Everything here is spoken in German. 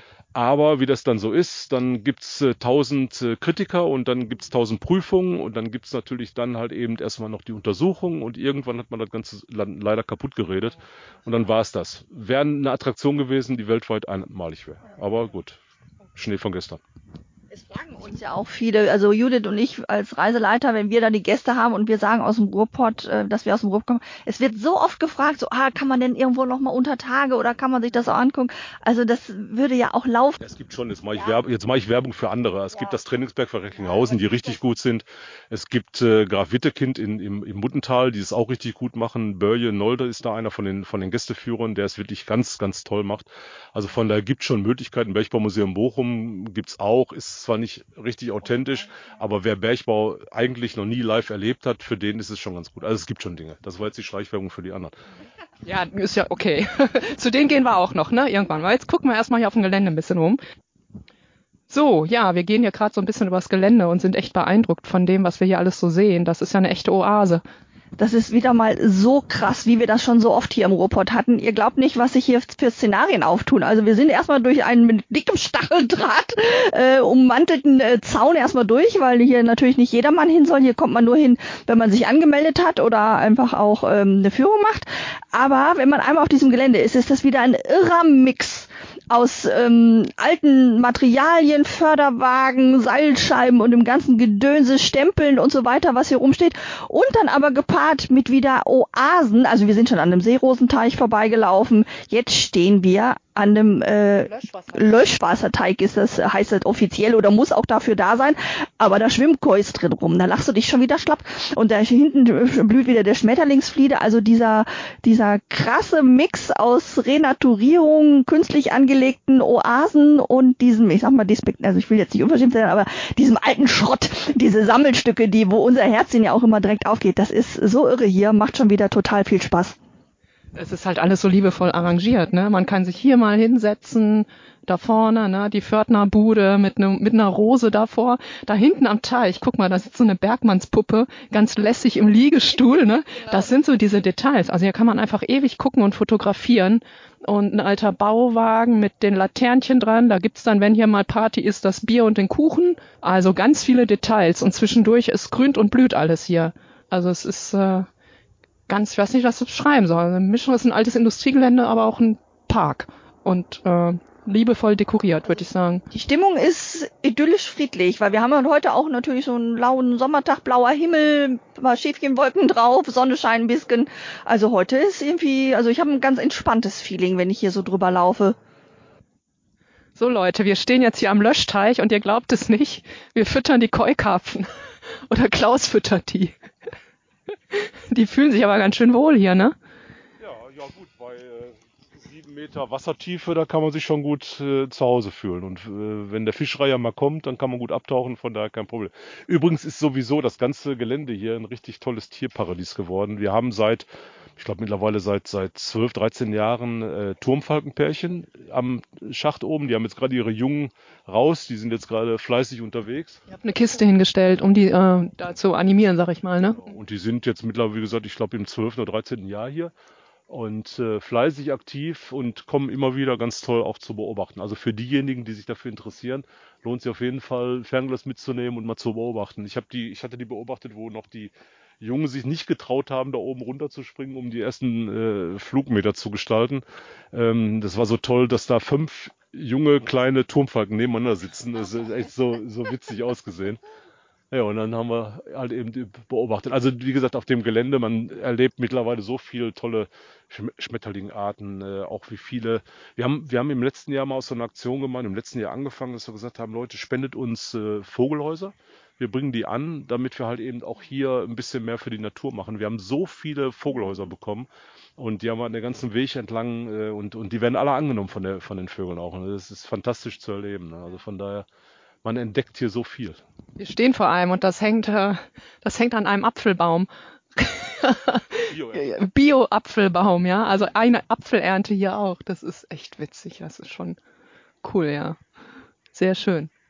Aber wie das dann so ist, dann gibt's äh, tausend äh, Kritiker und dann gibt's tausend Prüfungen und dann gibt's natürlich dann halt eben erstmal noch die Untersuchung und irgendwann hat man das Ganze leider kaputt geredet und dann war's das. Wäre eine Attraktion gewesen, die weltweit einmalig wäre. Aber gut, Schnee von gestern. Es fragen uns ja auch viele, also Judith und ich als Reiseleiter, wenn wir da die Gäste haben und wir sagen aus dem Ruhrpott, äh, dass wir aus dem Ruhrpott kommen, es wird so oft gefragt, so, ah, kann man denn irgendwo noch mal unter Tage oder kann man sich das auch angucken? Also das würde ja auch laufen. Es gibt schon, jetzt mache ich, ja. Werbung, jetzt mache ich Werbung für andere. Es ja. gibt das Trainingsberg für Recklinghausen, die richtig gut sind. Es gibt äh, Graf Wittekind in, im, im Muttental, die es auch richtig gut machen. Börje Nolde ist da einer von den, von den Gästeführern, der es wirklich ganz, ganz toll macht. Also von daher gibt schon Möglichkeiten. Bergbaumuseum Bochum gibt's auch, ist zwar nicht richtig authentisch, aber wer Bergbau eigentlich noch nie live erlebt hat, für den ist es schon ganz gut. Also es gibt schon Dinge. Das war jetzt die Schleichwerbung für die anderen. Ja, ist ja okay. Zu denen gehen wir auch noch, ne? Irgendwann. Weil jetzt gucken wir erstmal hier auf dem Gelände ein bisschen rum. So, ja, wir gehen hier gerade so ein bisschen übers Gelände und sind echt beeindruckt von dem, was wir hier alles so sehen. Das ist ja eine echte Oase. Das ist wieder mal so krass, wie wir das schon so oft hier im Ruhrpott hatten. Ihr glaubt nicht, was sich hier für Szenarien auftun. Also wir sind erstmal durch einen mit dickem Stacheldraht äh, ummantelten äh, Zaun erstmal durch, weil hier natürlich nicht jedermann hin soll. Hier kommt man nur hin, wenn man sich angemeldet hat oder einfach auch ähm, eine Führung macht. Aber wenn man einmal auf diesem Gelände ist, ist das wieder ein irrer Mix aus ähm, alten Materialien, Förderwagen, Seilscheiben und dem ganzen Gedönse, Stempeln und so weiter, was hier rumsteht. Und dann aber gepaart mit wieder Oasen. Also wir sind schon an einem Seerosenteich vorbeigelaufen. Jetzt stehen wir an einem äh, Löschwasser. Löschwasserteig ist das, heißt das offiziell oder muss auch dafür da sein, aber da schwimmt Kois drin rum, da lachst du dich schon wieder schlapp. Und da hinten blüht wieder der Schmetterlingsfliede, also dieser, dieser krasse Mix aus Renaturierung, künstlich angelegten Oasen und diesem, ich sag mal, also ich will jetzt nicht unverschämt sein, aber diesem alten Schrott, diese Sammelstücke, die, wo unser Herzchen ja auch immer direkt aufgeht, das ist so irre hier, macht schon wieder total viel Spaß es ist halt alles so liebevoll arrangiert, ne? Man kann sich hier mal hinsetzen, da vorne, ne, die Pförtnerbude mit, ne, mit einer Rose davor. Da hinten am Teich, guck mal, da sitzt so eine Bergmannspuppe, ganz lässig im Liegestuhl, ne? Das sind so diese Details. Also hier kann man einfach ewig gucken und fotografieren. Und ein alter Bauwagen mit den Laternchen dran. Da gibt's dann, wenn hier mal Party ist, das Bier und den Kuchen. Also ganz viele Details. Und zwischendurch, es grünt und blüht alles hier. Also es ist äh, ganz, ich weiß nicht, was zu beschreiben soll. Eine Mischung ist ein altes Industriegelände, aber auch ein Park. Und äh, liebevoll dekoriert, würde ich sagen. Die Stimmung ist idyllisch friedlich, weil wir haben ja heute auch natürlich so einen lauen Sommertag, blauer Himmel, mal Schäfchenwolken drauf, Sonne scheint ein bisschen. Also heute ist irgendwie, also ich habe ein ganz entspanntes Feeling, wenn ich hier so drüber laufe. So Leute, wir stehen jetzt hier am Löschteich und ihr glaubt es nicht, wir füttern die Keukarpfen. Oder Klaus füttert die. Die fühlen sich aber ganz schön wohl hier, ne? Ja, ja gut, bei äh, Meter Wassertiefe, da kann man sich schon gut äh, zu Hause fühlen. Und äh, wenn der Fischreiher mal kommt, dann kann man gut abtauchen, von daher kein Problem. Übrigens ist sowieso das ganze Gelände hier ein richtig tolles Tierparadies geworden. Wir haben seit ich glaube mittlerweile seit seit 12, 13 Jahren äh, Turmfalkenpärchen am Schacht oben. Die haben jetzt gerade ihre Jungen raus, die sind jetzt gerade fleißig unterwegs. Ich habe eine Kiste hingestellt, um die äh, da zu animieren, sag ich mal. Ne? Und die sind jetzt mittlerweile, wie gesagt, ich glaube im 12. oder 13. Jahr hier und äh, fleißig aktiv und kommen immer wieder ganz toll auch zu beobachten. Also für diejenigen, die sich dafür interessieren, lohnt sich auf jeden Fall Fernglas mitzunehmen und mal zu beobachten. Ich habe die, ich hatte die beobachtet, wo noch die Jungen sich nicht getraut haben, da oben runterzuspringen, um die ersten äh, Flugmeter zu gestalten. Ähm, das war so toll, dass da fünf junge kleine Turmfalken nebeneinander sitzen. Das ist echt so, so witzig ausgesehen. Ja, und dann haben wir halt eben beobachtet. Also wie gesagt, auf dem Gelände, man erlebt mittlerweile so viele tolle Schmetterlingarten, äh, auch wie viele. Wir haben, wir haben im letzten Jahr mal aus so einer Aktion gemacht, im letzten Jahr angefangen, dass wir gesagt haben, Leute, spendet uns äh, Vogelhäuser wir bringen die an, damit wir halt eben auch hier ein bisschen mehr für die Natur machen. Wir haben so viele Vogelhäuser bekommen und die haben wir an der ganzen Weg entlang äh, und, und die werden alle angenommen von, der, von den Vögeln auch. Und das ist fantastisch zu erleben. Ne? Also von daher man entdeckt hier so viel. Wir stehen vor einem und das hängt, äh, das hängt an einem Apfelbaum. Bio-Apfelbaum, Bio ja. Also eine Apfelernte hier auch. Das ist echt witzig. Das ist schon cool, ja. Sehr schön.